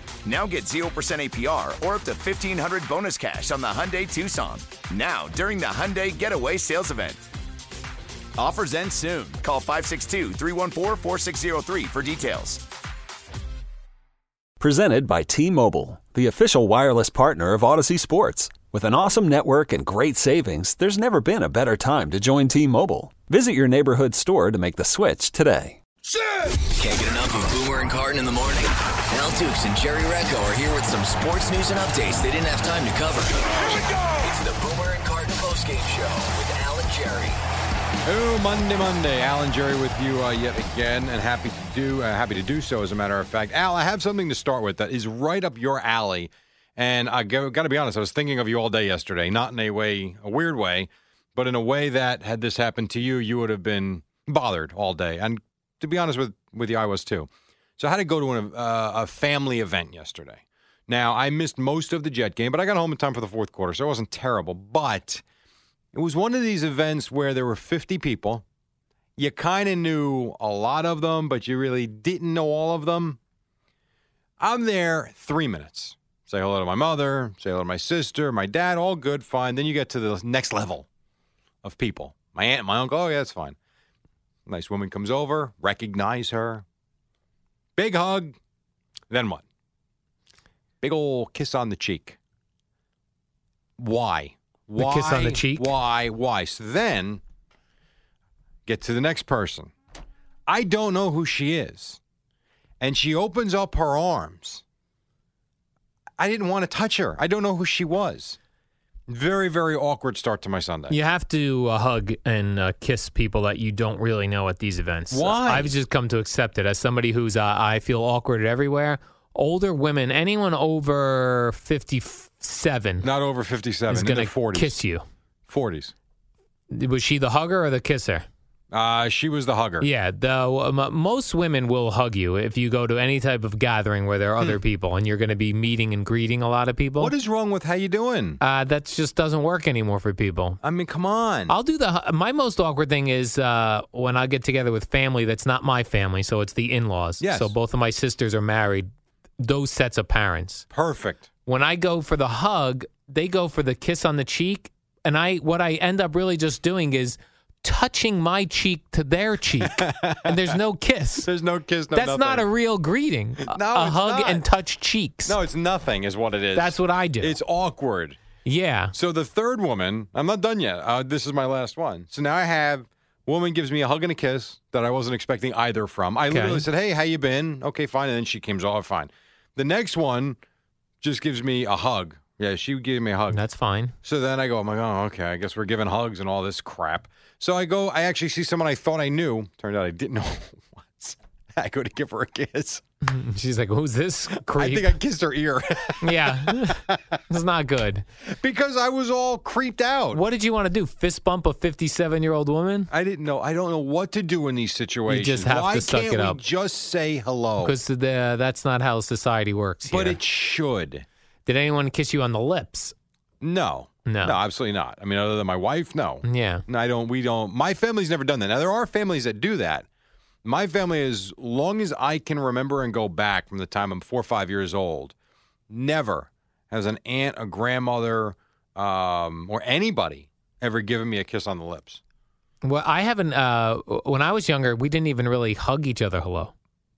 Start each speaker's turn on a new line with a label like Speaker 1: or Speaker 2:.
Speaker 1: Now get 0% APR or up to 1500 bonus cash on the Hyundai Tucson. Now, during the Hyundai Getaway Sales Event. Offers end soon. Call 562 314 4603 for details.
Speaker 2: Presented by T Mobile, the official wireless partner of Odyssey Sports. With an awesome network and great savings, there's never been a better time to join T Mobile. Visit your neighborhood store to make the switch today.
Speaker 3: Can't get enough of Boomer and Carton in the morning. Al Dukes and Jerry Recco are here with some sports news and updates they didn't have time to cover. Here we go! It's the Boomer and Carton postgame show with Al and Jerry.
Speaker 4: Oh, Monday, Monday. Alan Jerry with you uh, yet again, and happy to do uh, happy to do so. As a matter of fact, Al, I have something to start with that is right up your alley, and I go, got to be honest, I was thinking of you all day yesterday, not in a way, a weird way, but in a way that had this happened to you, you would have been bothered all day. And to be honest with with you, I was too. So I had to go to an, uh, a family event yesterday. Now I missed most of the Jet game, but I got home in time for the fourth quarter, so it wasn't terrible. But it was one of these events where there were 50 people. You kind of knew a lot of them, but you really didn't know all of them. I'm there three minutes. Say hello to my mother, say hello to my sister, my dad, all good, fine. Then you get to the next level of people. My aunt, my uncle, oh, yeah, that's fine. Nice woman comes over, recognize her. Big hug. Then what? Big ol' kiss on the cheek. Why?
Speaker 5: The
Speaker 4: Why?
Speaker 5: kiss on the cheek?
Speaker 4: Why? Why? So then get to the next person. I don't know who she is. And she opens up her arms. I didn't want to touch her. I don't know who she was. Very, very awkward start to my Sunday.
Speaker 5: You have to uh, hug and uh, kiss people that you don't really know at these events.
Speaker 4: Why?
Speaker 5: I've just come to accept it as somebody who's uh, I feel awkward everywhere. Older women, anyone over fifty-seven,
Speaker 4: Not over 57.
Speaker 5: is
Speaker 4: in their
Speaker 5: going to
Speaker 4: 40s.
Speaker 5: kiss you.
Speaker 4: 40s.
Speaker 5: Was she the hugger or the kisser?
Speaker 4: Uh, she was the hugger.
Speaker 5: Yeah, though um, most women will hug you if you go to any type of gathering where there are other people and you're going to be meeting and greeting a lot of people.
Speaker 4: Hmm. What is wrong with how you doing?
Speaker 5: uh, that just doesn't work anymore for people.
Speaker 4: I mean, come on.
Speaker 5: I'll do the. My most awkward thing is uh, when I get together with family that's not my family, so it's the in-laws.
Speaker 4: Yes.
Speaker 5: So both of my sisters are married. Those sets of parents.
Speaker 4: Perfect.
Speaker 5: When I go for the hug, they go for the kiss on the cheek, and I what I end up really just doing is touching my cheek to their cheek, and there's no kiss.
Speaker 4: There's no kiss, no
Speaker 5: that's
Speaker 4: nothing.
Speaker 5: not a real greeting. A-
Speaker 4: No,
Speaker 5: a
Speaker 4: it's
Speaker 5: hug
Speaker 4: not.
Speaker 5: and touch cheeks.
Speaker 4: No, it's nothing, is what it is.
Speaker 5: that's what I do.
Speaker 4: It's awkward.
Speaker 5: yeah.
Speaker 4: So the third woman, I'm not done yet. Uh, this is my last one. So now I have woman gives me a hug and a kiss that I wasn't expecting either from. I literally said, "Hey, how you been?" Okay, fine. And then she comes off fine. The next one just gives me a hug. Yeah, she gave me a hug.
Speaker 5: That's fine.
Speaker 4: So then I go, I'm like, oh, okay, I guess we're giving hugs and all this crap. So I go, I actually see someone I thought I knew. Turned out I didn't know who it was. I go to give her a kiss.
Speaker 5: She's like, "Who's this
Speaker 4: I
Speaker 5: creep?"
Speaker 4: think I kissed her ear
Speaker 5: yeah, it's not good.
Speaker 4: because I was all creeped out.
Speaker 5: What did you want to do? Fist bump a 57 year old woman?
Speaker 4: I didn't know. I don't know what to do in these situations.
Speaker 5: have
Speaker 4: Why
Speaker 5: to suck
Speaker 4: can't
Speaker 5: it up.
Speaker 4: we just say hello?
Speaker 5: Because that's not how society works.
Speaker 4: Oh. But
Speaker 5: here.
Speaker 4: it should.
Speaker 5: did anyone kiss you on the lips?
Speaker 4: No.
Speaker 5: No. Mm.
Speaker 4: No, absolutely not. I mean, other than my wife, no.
Speaker 5: Yeah.
Speaker 4: No, I don't. We don't. My family's never done that. Now there are families that do that. My family, as long as I can remember and go back from the time I'm four or five years old, never has an aunt, a grandmother, um, or anybody ever given me a kiss on the lips.
Speaker 5: Well, I haven't. Uh, when I was younger, we didn't even really hug each other. Hello.